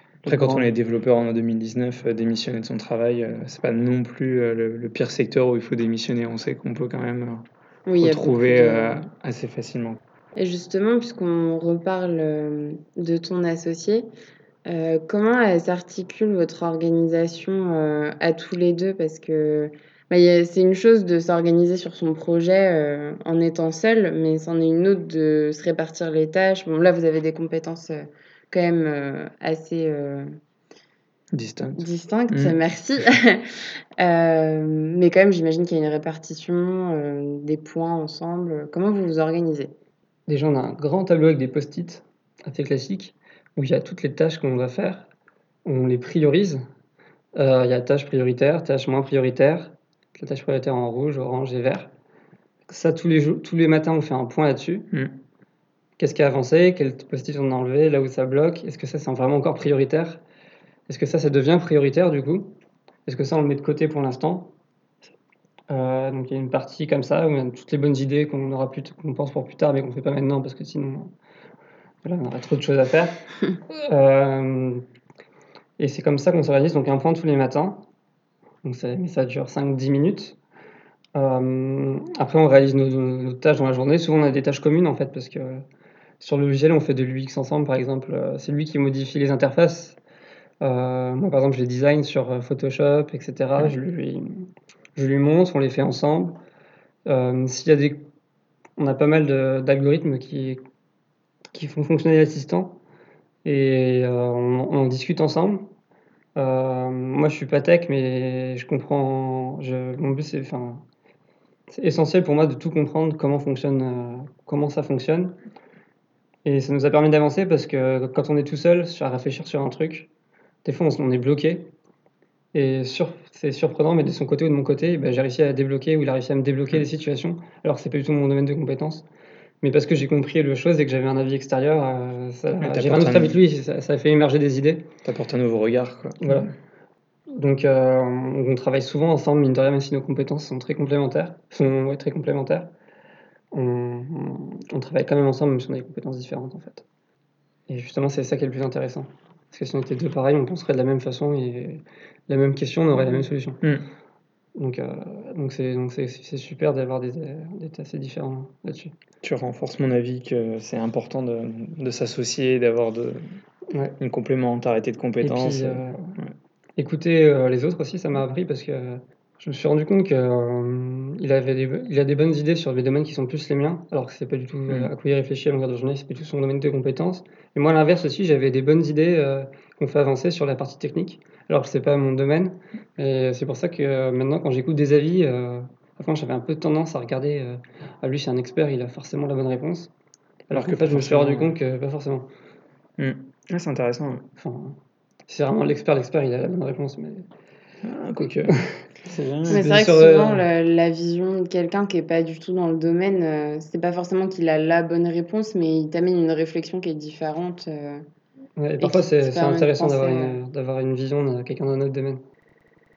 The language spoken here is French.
Après, quand on est développeur en 2019, euh, démissionner de son travail, euh, c'est pas non plus euh, le, pire secteur où il faut démissionner. On sait qu'on peut quand même oui, retrouver assez facilement. Et justement, puisqu'on reparle de ton associé, comment s'articule votre organisation à tous les deux? Parce que bah, c'est une chose de s'organiser sur son projet en étant seul, mais c'en est une autre de se répartir les tâches. Bon, là, vous avez des compétences quand même euh, assez euh, distincte. distincte mm. merci. Euh, mais quand même, j'imagine qu'il y a une répartition des points ensemble. Comment vous vous organisez? Déjà, on a un grand tableau avec des post-it assez classiques où il y a toutes les tâches qu'on va faire. On les priorise. il y a tâches prioritaires, tâches moins prioritaires, la tâche prioritaire en rouge, orange et vert. Ça, tous les, jours, tous les matins, on fait un point là-dessus. Mm. Qu'est-ce qui a avancé? Quel post-it on a enlevé? Là où ça bloque? Est-ce que ça, c'est vraiment encore prioritaire? Est-ce que ça, ça devient prioritaire du coup? Est-ce que ça, on le met de côté pour l'instant? Euh, Donc il y a une partie comme ça où il y a toutes les bonnes idées qu'on aura plus, qu'on pense pour plus tard, mais qu'on ne fait pas maintenant parce que sinon, voilà, on aura trop de choses à faire. euh, et c'est comme ça qu'on s'organise. Donc un point tous les matins. Donc ça, mais ça dure 5-10 minutes. Euh, après, on réalise nos, nos, tâches dans la journée. Souvent, on a des tâches communes en fait, parce que sur le logiciel, on fait de l'UX ensemble, par exemple. Euh, c'est lui qui modifie les interfaces. Euh, moi, par exemple, je les design sur euh, Photoshop, etc. Je lui, je lui montre, on les fait ensemble. S'il y a des... On a pas mal d'algorithmes qui, qui font fonctionner l'assistant et on, discute ensemble. moi, je suis pas tech, mais je comprends. Je, mon but, c'est, enfin, c'est essentiel pour moi de tout comprendre comment fonctionne, comment ça fonctionne. Et ça nous a permis d'avancer parce que quand on est tout seul à réfléchir sur un truc, des fois on, est bloqué. Et sur, c'est surprenant, mais de son côté ou de mon côté, ben, j'ai réussi à débloquer ou il a réussi à me débloquer les situations, alors que c'est pas du tout mon domaine de compétence. Mais parce que j'ai compris le chose et que j'avais un avis extérieur, euh, j'ai rien avec lui, ça, a fait émerger des idées. T'apportes un nouveau regard, quoi. Voilà. Donc euh, on, travaille souvent ensemble, mine de rien, même si nos compétences sont très complémentaires, sont très complémentaires on, travaille quand même ensemble, même si on a des compétences différentes en fait. Et justement, c'est ça qui est le plus intéressant. Parce que si on était deux pareils, on penserait de la même façon et la même question, on aurait la même solution. Hmm. Donc, euh, donc c'est donc c'est super d'avoir des, des assez différents là-dessus. Tu renforces mon avis que c'est important de, de s'associer, d'avoir de une complémentarité de compétences. Euh, écouter euh, les autres aussi, ça m'a appris parce que je me suis rendu compte qu'il euh, avait des, il a des bonnes idées sur des domaines qui sont plus les miens, alors que c'est pas du tout euh, à quoi il réfléchit à longueur de journée, c'est pas du tout son domaine de compétences. Et moi, à l'inverse aussi, j'avais des bonnes idées euh, qu'on fait avancer sur la partie technique, alors que c'est pas mon domaine. Et c'est pour ça que maintenant, quand j'écoute des avis, Avant, j'avais un peu tendance à regarder, euh, ah, lui, c'est un expert, il a forcément la bonne réponse. Alors que pas, je me suis rendu compte que pas forcément. Hmm. Ah, c'est intéressant. Enfin, c'est vraiment l'expert, l'expert, il a la bonne réponse, mais Ah, quoique. C'est bien. Mais C'est c'est vrai que sur, euh, souvent, la, la vision de quelqu'un qui est pas du tout dans le domaine, euh, c'est pas forcément qu'il a la bonne réponse, mais il t'amène une réflexion qui est différente. euh. Ouais, et parfois, c'est intéressant d'avoir une, d'avoir une vision de quelqu'un d'un autre domaine.